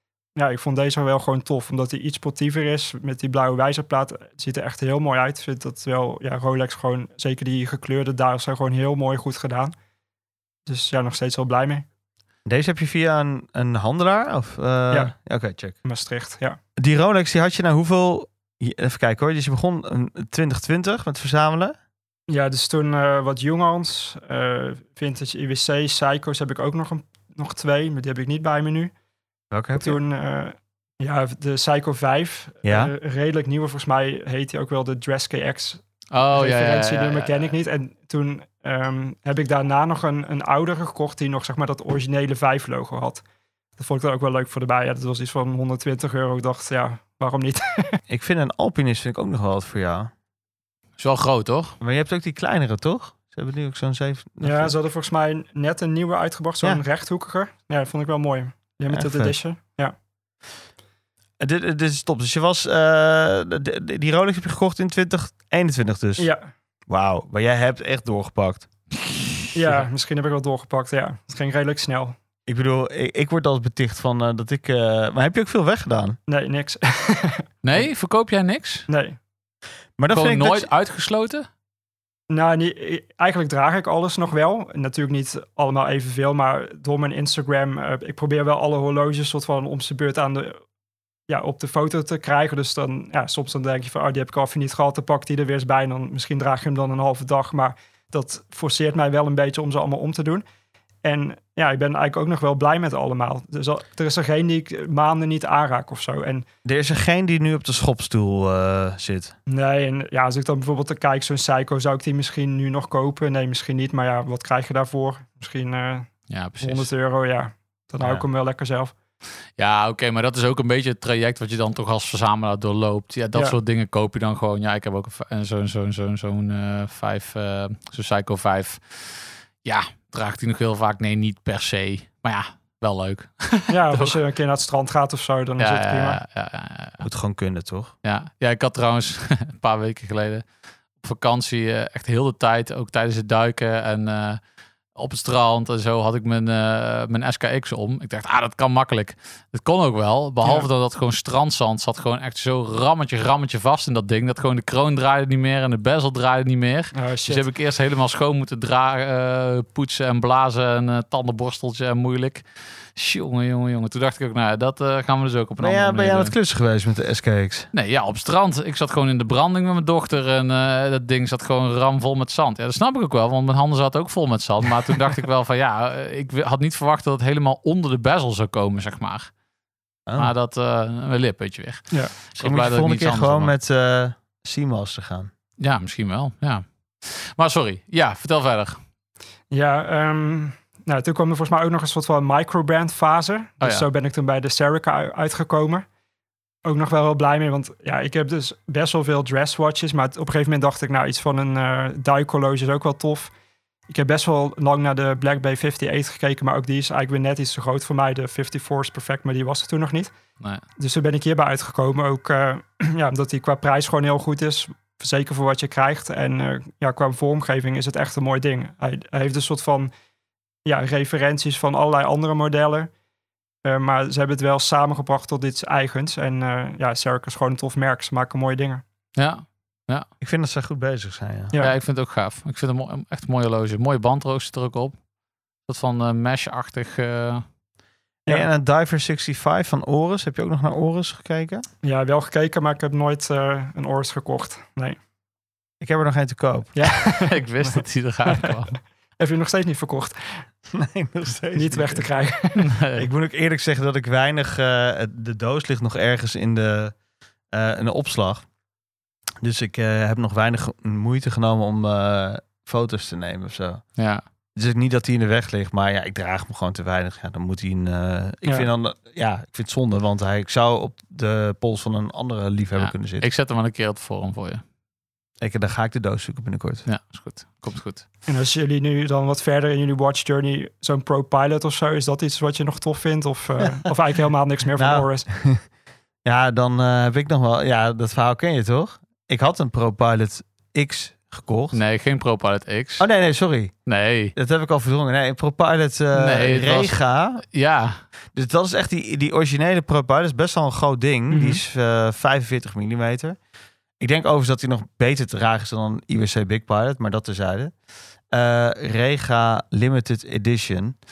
ja, ik vond deze wel gewoon tof, omdat hij iets sportiever is. Met die blauwe wijzerplaat eh, Het ziet er echt heel mooi uit. Ik vind dat wel, ja, Rolex gewoon, zeker die gekleurde dials zijn gewoon heel mooi goed gedaan. Dus ja, nog steeds wel blij mee. Deze heb je via een, een handelaar? Of, eh, Ja. Oké, check. Maastricht, ja. Die Rolex, die had je nou hoeveel... je- Even kijken hoor. Dus je begon in 2020 met verzamelen. Ja, dus toen eh, wat Junghans, eh Vintage IWC, Psychos heb ik ook nog, een, nog twee, maar die heb ik niet bij me nu. Welke heb Toen, eh, ja, de Psycho 5, Ja. eh, redelijk nieuwe, volgens mij heet die ook wel de Dress KX Oh, ja, ja, ja, ja, referentienummer ja, ken ik niet. En toen ehm, heb ik daarna nog een, een oudere gekocht die nog zeg maar dat originele 5 logo had. Dat vond ik dan ook wel leuk voor de bij. Ja, dat was iets van 120 euro. Ik dacht, ja, waarom niet? Ik vind een Alpinist vind ik ook nog wel wat voor jou. Is wel groot, hoor. Maar je hebt ook die kleinere, toch? Ze hebben nu ook zo'n zeven... Ja, ze hadden volgens mij net een nieuwe uitgebracht, zo'n Ja. rechthoekiger. Ja, dat vond ik wel mooi. Ja, Limited vet. edition. Ja, Eh, Dit, dit is top. Dus je was... eh, de- de- die Rolex heb je gekocht in 2021 dus. ja, Wauw. Maar jij hebt echt doorgepakt. ja, misschien heb ik wel doorgepakt. Ja, het ging redelijk snel. Ik bedoel, ik, ik word altijd beticht van eh, dat ik... eh, maar heb je ook veel weggedaan? Nee, niks. Nee, verkoop jij niks? nee. Maar dat Gewoon vind ik... nooit dat- uitgesloten? Nou, niet, eigenlijk draag ik alles nog wel. Natuurlijk niet allemaal evenveel, maar door mijn Instagram. eh, ik probeer wel alle horloges soort van om zijn beurt aan de, ja, op de foto te krijgen. Dus dan, ja, soms dan denk je van, oh, die heb ik al even niet gehad. Dan pak ik die er weer eens bij. En dan, misschien draag je hem dan een halve dag. Maar dat forceert mij wel een beetje om ze allemaal om te doen. En ja, ik ben eigenlijk ook nog wel blij met allemaal. Dus al- er is er geen die ik eh, maanden niet aanraak of zo. En Er is er geen die nu op de schopstoel eh, zit. Nee, en ja, als ik dan bijvoorbeeld dan kijk, zo'n Psycho, zou ik die misschien nu nog kopen? Nee, misschien niet. Maar ja, wat krijg je daarvoor? Misschien eh, Ja, 100 precies. euro, ja. Dan hou Ja. ik hem wel lekker zelf. Ja, oké, maar dat is ook een beetje het traject wat je dan toch als verzamelaar doorloopt. Ja, dat Ja. soort dingen koop je dan gewoon. Ja, ik heb ook een v- en zo'n zo'n zo'n zo'n eh, vijf, eh, zo'n Psycho 5. Ja, draagt hij nog heel vaak? Nee, niet per se. Maar ja, wel leuk. Ja, of als je een keer naar het strand gaat of zo, dan is Ja, het ja, prima. ja, ja, ja, ja. Moet gewoon kunnen, toch? Ja, ja ik had trouwens een paar weken geleden op vakantie eh, echt heel de tijd, ook tijdens het duiken en eh, op het strand en zo, had ik mijn, eh, mijn SKX om. Ik dacht, ah, dat kan makkelijk. Dat kon ook wel, behalve Ja. dat dat gewoon strandzand zat gewoon echt zo rammetje, rammetje vast in dat ding. Dat gewoon de kroon draaide niet meer en de bezel draaide niet meer. Oh, Dus shit. die heb ik eerst helemaal schoon moeten dragen, eh, poetsen en blazen en eh, tandenborsteltje en moeilijk. Jongen, jongen, jongen. Toen dacht ik ook, nou, ja, dat eh, gaan we dus ook op een Ben Nou jij, andere ben manier jij aan het doen. klussen geweest met de SKX? Nee, ja, op het strand. Ik zat gewoon in de branding met mijn dochter en eh, dat ding zat gewoon ramvol met zand. Ja, dat snap ik ook wel, want mijn handen zaten ook vol met zand. Maar toen dacht ik wel van, ja, eh, ik w- had niet verwacht dat het helemaal onder de bezel zou komen, zeg maar. Ah. Maar dat, eh een lippuntje weg. Ja. Dus Ik moet je ik volgende niets keer anders gewoon had. met eh Seamaster te gaan. Ja, misschien wel, ja. Maar sorry, ja, vertel verder. Ja, ehm, nou, toen kwam er volgens mij ook nog een soort van microbrand fase. Oh dus ja. zo ben ik toen bij de Serica u- uitgekomen. Ook nog wel heel blij mee, want ja, ik heb dus best wel veel dresswatches. Maar het- op een gegeven moment dacht ik, nou, iets van een eh duikhorloge is ook wel tof. Ik heb best wel lang naar de Black Bay 58 gekeken, maar ook die is eigenlijk weer net iets te groot voor mij. De 54 is perfect, maar die was er toen nog niet. Nee. Dus toen ben ik hierbij uitgekomen. Ook eh, ja, omdat die qua prijs gewoon heel goed is. Zeker voor wat je krijgt. En eh, ja, qua vormgeving is het echt een mooi ding. Hij, hij heeft een soort van ja, referenties van allerlei andere modellen. Eh, maar ze hebben het wel samengebracht tot iets eigens. En eh ja, Cercus is gewoon een tof merk. Ze maken mooie dingen. Ja. Ik vind dat ze goed bezig zijn, ja. Ja. Ja. ik vind het ook gaaf. Ik vind het mo- echt een mooie horloge. Mooie bandrooster er ook op. Dat van eh, mesh-achtig. eh, Ja. En een Diver 65 van Oris. Heb je ook nog naar Oris gekeken? Ja, wel gekeken, maar ik heb nooit eh, een Oris gekocht. Nee. Ik heb er nog één te koop. ik wist dat die eraan kwam. Heb je hem nog steeds niet verkocht? Nee, nog steeds Niet weg te krijgen. Nee. Ik moet ook eerlijk zeggen dat ik weinig... eh, het- de doos ligt nog ergens in de, eh, in de opslag. Dus ik eh, heb nog weinig moeite genomen om eh, foto's te nemen of zo. Ja. Dus niet dat hij in de weg ligt, maar ja, ik draag hem gewoon te weinig. Ja, dan moet hij een. eh, ik Ja. vind dan, ja, ik vind het zonde, want hij ik zou op de pols van een andere liefhebber Ja, kunnen zitten. Ik zet hem wel een keer op het forum voor je. Ik, dan ga ik de doos zoeken binnenkort. Ja, is goed. Komt goed. En als jullie nu dan wat verder in jullie watch journey, zo'n Pro Pilot of zo, is dat iets wat je nog tof vindt? Of, eh, of eigenlijk helemaal niks meer van Nou, Oris? Ja, dan eh, heb ik nog wel. Ja, dat verhaal ken je toch? Ik had een ProPilot X gekocht. Nee, geen ProPilot X. Oh nee, nee, sorry. Nee. Dat heb ik al verdrongen. Nee, een ProPilot eh Nee, het was- Rega. Ja. Dus dat is echt die, die originele ProPilot. is best wel een groot ding. Die Mhm. is eh, 45 mm. Ik denk overigens dat hij nog beter te dragen is dan een IWC Big Pilot, maar dat terzijde. Eh Rega Limited Edition.